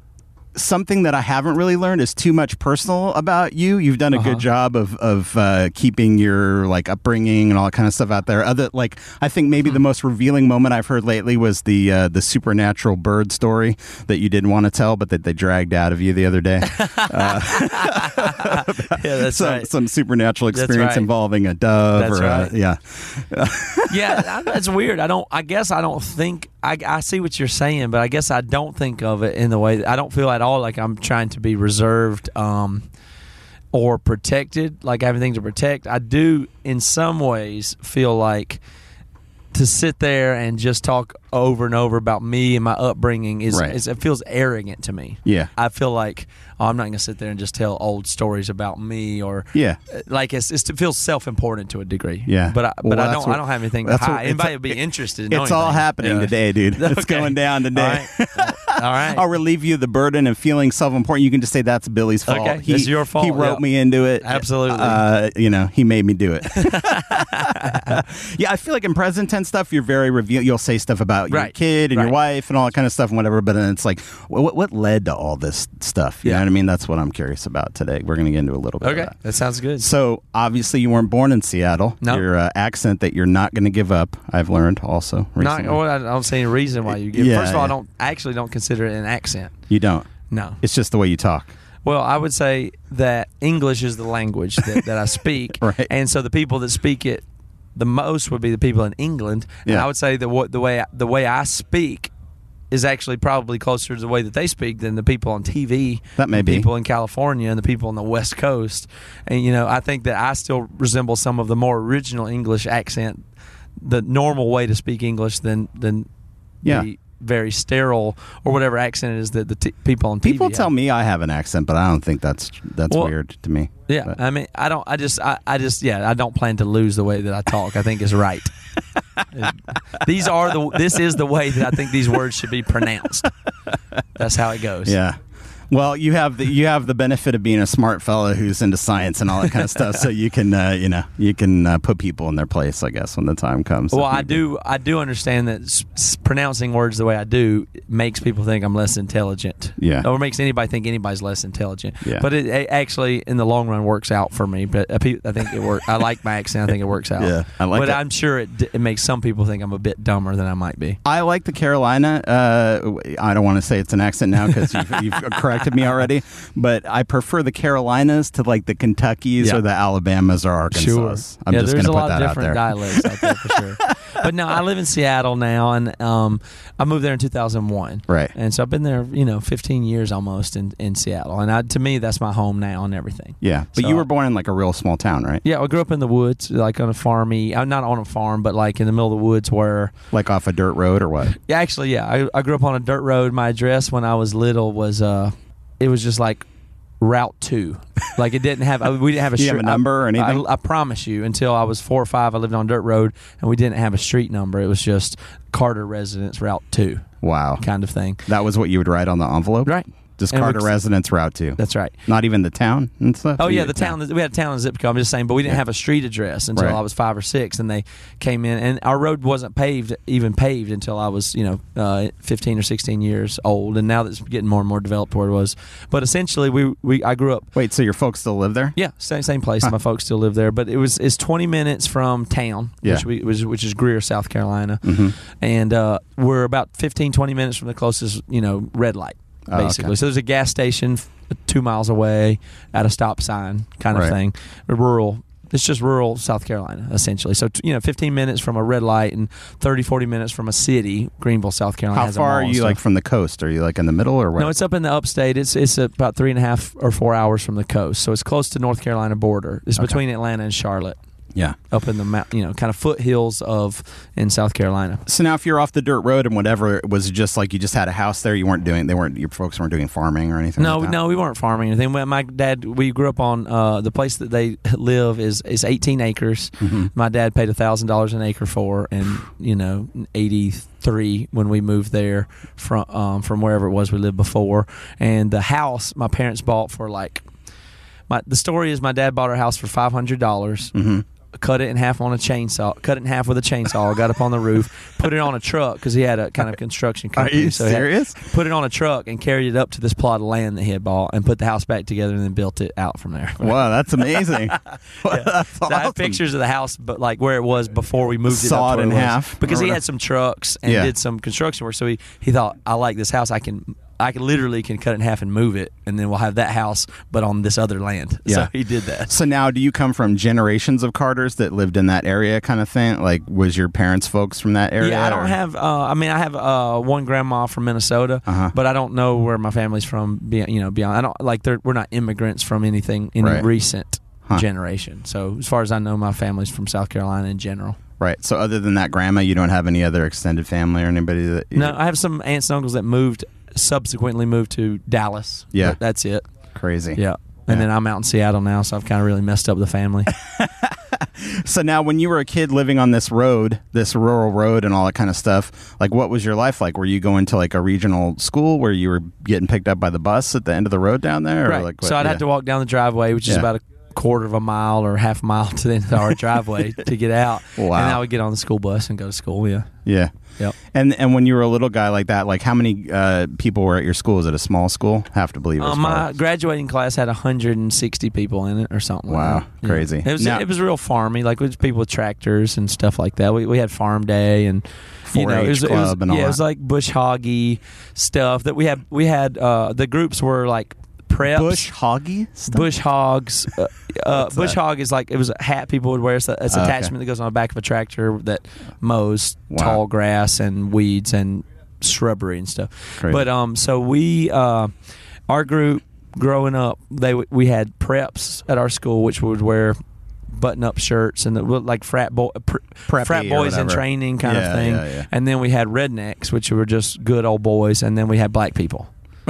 something that I haven't really learned is too much personal about you. You've done a good job of of uh, keeping your like upbringing and all that kind of stuff out there. Other like I think maybe the most revealing moment I've heard lately was the uh, the supernatural bird story that you didn't want to tell, but that they dragged out of you the other day. Yeah, that's some, some supernatural That's experience right. involving a dove That's or a- right. yeah. yeah, I- it's weird. I don't. I guess I don't think. I, I see what you're saying, but I guess I don't think of it in the way. I don't feel at all like I'm trying to be reserved um, or protected. Like I have anything to protect. I do, in some ways, feel like to sit there and just talk over and over about me and my upbringing is, Right. is it feels arrogant to me. Yeah. I feel like oh, I'm not going to sit there and just tell old stories about me or uh, Yeah. like it's, it's it feels self important to a degree. Yeah. but I, Well, but I that's don't what- I don't have anything to that's what- hide. it's- Anybody would be interested. in It's knowing all things. happening Yeah. today, dude. It's Okay. going down today. All right. All right. I'll relieve you of the burden of feeling self-important. You can just say that's Billy's fault. Okay, it's your fault, He wrote yeah. me into it. Absolutely. Uh, you know, he made me do it. yeah, I feel like in present tense stuff, you're very reveal. You'll say stuff about your Right, kid and your right. wife and all that kind of stuff and whatever. But then it's like, wh- what, what led to all this stuff? You Yeah. know what I mean? That's what I'm curious about today. We're going to get into a little bit. of Okay, that. that sounds good. So obviously, you weren't born in Seattle. No. Your uh, accent that you're not going to give up. I've learned also Not, oh, uh, recently. well, I don't see any reason why you give. Yeah, First of all, I yeah. don't I actually don't consider it an accent. you don't. No. It's just the way you talk. Well, I would say that English is the language that, that I speak, Right. and so the people that speak it the most would be the people in England. And Yeah. I would say that what the way the way I speak is actually probably closer to the way that they speak than the people on TV. That may the be. people in California and the people on the West Coast. And you know, I think that I still resemble some of the more original English accent, the normal way to speak English than than Yeah. the very sterile or whatever accent it is that the t- people on TV People have. tell me I have an accent, but I don't think that's that's Well, weird to me. Yeah, But- I mean, I don't. I just, I, I just, yeah, I don't plan to lose the way that I talk. I think it's right. these are the. This is the way that I think these words should be pronounced. That's how it goes. yeah. Well, you have the you have the benefit of being a smart fellow who's into science and all that kind of stuff, so you can uh, you know you can uh, put people in their place, I guess, when the time comes. Well, if I need be. do. I do understand that s- s- pronouncing words the way I do makes people think I'm less intelligent. Yeah. Or makes anybody think anybody's less intelligent. Yeah. But it, a- actually, in the long run, works out for me. But I pe- I think it works. I like my accent. I think it works out. Yeah, I like But it. I'm sure it, d- it makes some people think I'm a bit dumber than I might be. I like the Carolina. Uh, I don't want to say it's an accent now because you've, you've corrected corrected me already, but I prefer the Carolinas to like the Kentuckys Yeah. or the Alabamas or Arkansas. I'm yeah, there's just going to a put lot that of out different there. dialects out there for sure. But no, I live in Seattle now, and um, I moved there in 2001. Right. and so I've been there, you know, 15 years almost in, in Seattle, and I, to me, that's my home now and everything. yeah, but So you I- were born in like a real small town, right? Yeah, I grew up in the woods, like on a farmy. I'm not on a farm, but like in the middle of the woods where Like off a dirt road or what? Yeah, actually, yeah. I, I grew up on a dirt road. My address when I was little was uh, it was just like Route Two. Like it didn't have we didn't have a You didn't street have a number or I- anything? I, I promise you, until I was four or five, I lived on a dirt road, and we didn't have a street number. It was just Carter Residence Route Two Wow, kind of thing. that was what you would write on the envelope, Right. Just And Carter we're- Residence Route Two. That's right. Not even the town and stuff. Oh yeah, You- the town. We had a town and zip code. I'm just saying, but we didn't have a street address until Right. I was five or six, and they came in, and our road wasn't paved, even paved, until I was you know uh, 15 or 16 years old, and now that's getting more and more developed where it was. But essentially, we we I grew up. Wait, so your folks still live there? Yeah, same same place. My folks still live there, but it was it's 20 minutes from town, Yeah. Mm-hmm. which we which, which is Greer, South Carolina, and uh, we're about 15 20 minutes from the closest you know red light, Ah, okay. basically. So there's a gas station f- two miles away at a stop sign kind of Right. thing, rural. It's just rural South Carolina, essentially. So, t- you know, 15 minutes from a red light and 30, 40 minutes from a city, Greenville, South Carolina. How has a far mall are and you stuff. like from the coast? Are you like in the middle or what? No, it's up in the upstate. It's it's about three and a half or four hours from the coast, so it's close to North Carolina border. It's between Atlanta and Charlotte, yeah. up in the mount, you know, kind of foothills of in South Carolina. So now, if you're off the dirt road and whatever, it was just like you just had a house there. You weren't doing. They weren't. Your folks weren't doing farming or anything. No, like that? no, we weren't farming or anything. Well, My dad, we grew up on uh, the place that they live is is 18 acres. Mm-hmm. My dad paid thousand dollars an acre for, and you know, 83 when we moved there from um, from wherever it was we lived before, and the house my parents bought for like. My, the story is my dad bought our house for five hundred dollars. Mm-hmm. Cut it in half on a chainsaw. Cut it in half with a chainsaw. got up on the roof, put it on a truck because he had a kind of construction Are company. you he had- serious? put it on a truck and carried it up to this plot of land that he had bought and put the house back together and then built it out from there. Wow, that's amazing. that's I awesome. have pictures of the house, but like where it was before we moved it. Saw up it where in was. half because he or whatever. had some trucks and Yeah. did some construction work. So he, he thought, I like this house. I can I can literally can cut it in half and move it, and then we'll have that house, but on this other land. Yeah. So he did that. So now, do you come from generations of Carters that lived in that area, kind of thing? Like, was your parents' folks from that area? Yeah, I don't or- have. Uh, I mean, I have uh, one grandma from Minnesota, Uh-huh. but I don't know where my family's from. Beyond, you know, beyond I don't like. They're, we're not immigrants from anything any Right. recent Huh. generation. So as far as I know, my family's from South Carolina in general. Right. So, other than that grandma, you don't have any other extended family or anybody that. You, No, I have some aunts and uncles that moved subsequently moved to Dallas. Yeah. but that's it. Crazy. Yeah. And Yeah. then I'm out in Seattle now, so I've kind of really messed up the family. So now, when you were a kid living on this road, this rural road, and all that kind of stuff, like, what was your life like? Were you going to like a regional school where you were getting picked up by the bus at the end of the road down there? Or right. like, so I'd have to walk down the driveway, which is Yeah. about a quarter of a mile or half mile to the end of our driveway to get out. Wow. And I would get on the school bus and go to school. Yeah. Yeah. Yep. And and when you were a little guy like that, like how many uh, people were at your school? Is it a small school? Have to believe it. was Uh, small. my graduating class had 160 people in it or something. like Wow, that. Yeah. crazy. It was Now- it was real farmy, like with people with tractors and stuff like that. We, we had farm day and you know, 4-H it was, it was, club and all yeah, it was that. like bush hoggy stuff that we had. We had uh, the groups were like preps. Bush hoggy stuff. Bush hogs. Uh, uh, bush hog is like it was a hat people would wear. It's, a, it's Oh, okay. attachment that goes on the back of a tractor that mows Wow. tall grass and weeds and shrubbery and stuff. Crazy. But um, so we uh, our group growing up, they w- we had preps at our school, which would wear button-up shirts and it looked like frat boy pr- Preppy frat or boys in whatever. training kind Yeah, of thing yeah, yeah. and then we had rednecks which were just good old boys and then we had black people